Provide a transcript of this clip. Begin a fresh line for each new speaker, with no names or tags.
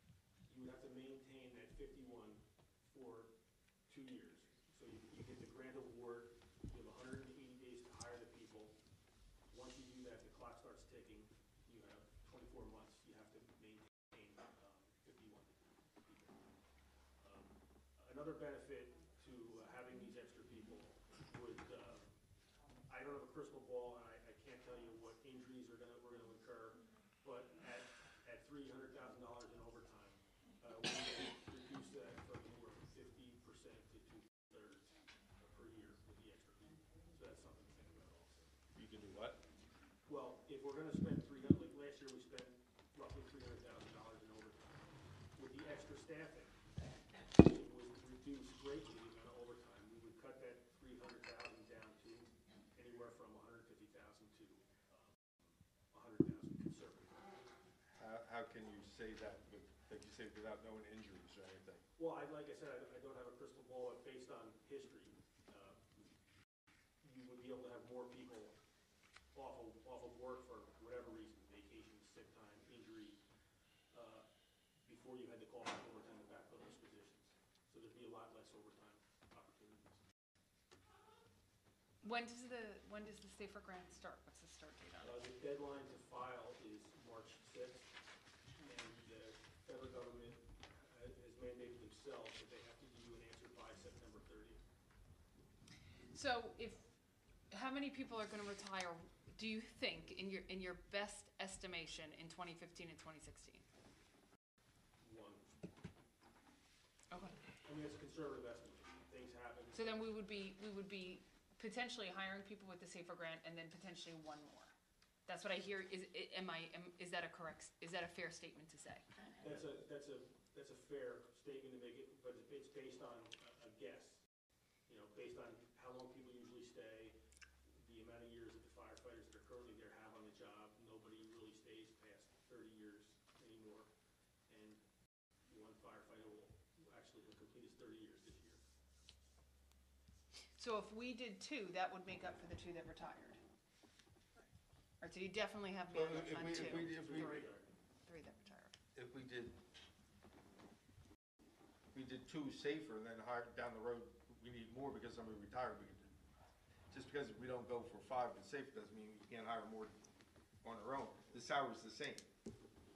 You would have to maintain that fifty-one for two years. So you, you get the grant award, you have hundred and eighty days to hire the people. Once you do that, the clock starts ticking, you have twenty-four months, you have to maintain um, fifty-one people. Um, Another benefit to uh, having these extra people would, uh, I don't have a crystal ball, and I, I can't tell you what injuries are gonna, we're gonna incur, but at, at three hundred thousand dollars in overtime, uh, we can reduce that from anywhere from fifty percent to two-thirds per year with the extra people. So that's something to think about also.
You can do what?
Well, if we're gonna spend three hundred, like last year, we spent roughly three hundred thousand dollars in overtime. With the extra staffing, it would reduce greatly the amount of overtime. We would cut that three hundred thousand down to anywhere from a hundred fifty thousand to, um, a hundred thousand conservative.
How, how can you say that with, like you say, without knowing injuries or anything?
Well, I, like I said, I, I don't have a crystal ball, but based on history, uh, you would be able to have more people off of, off of work for whatever reason, vacation, sick time, injury, uh, before you had to call for overtime to backfill those positions. So there'd be a lot less overtime opportunities.
When does the, when does the Safer Grant start? What's the start date on it?
Uh, the deadline to file is March sixth, and the federal government ha- has mandated themselves that they have to give you an answer by September thirtieth.
So if, how many people are gonna retire, do you think, in your, in your best estimation, in twenty fifteen and twenty sixteen?
One,
Okay.
I mean, it's a conservative estimate, things happen.
So then we would be, we would be potentially hiring people with the Safer Grant and then potentially one more. That's what I hear, is, i- am I, am, is that a correct, is that a fair statement to say?
That's a, that's a, that's a fair statement to make, it, but it's it's based on a- a guess. You know, based on how long people usually stay, the amount of years that the firefighters that are currently there have on the job. Nobody really stays past thirty years anymore. And one firefighter will will actually have completed his thirty years this year.
So if we did two, that would make up for the two that retired. Or do you definitely have
Well,
bandwidth
if
on
we- if
two,
we- if we-
three, three that retired?
If we did, we did two safer and then hired down the road, we need more because somebody retired, we could, just because we don't go for five and safe doesn't mean we can't hire more on our own. The salary's the same.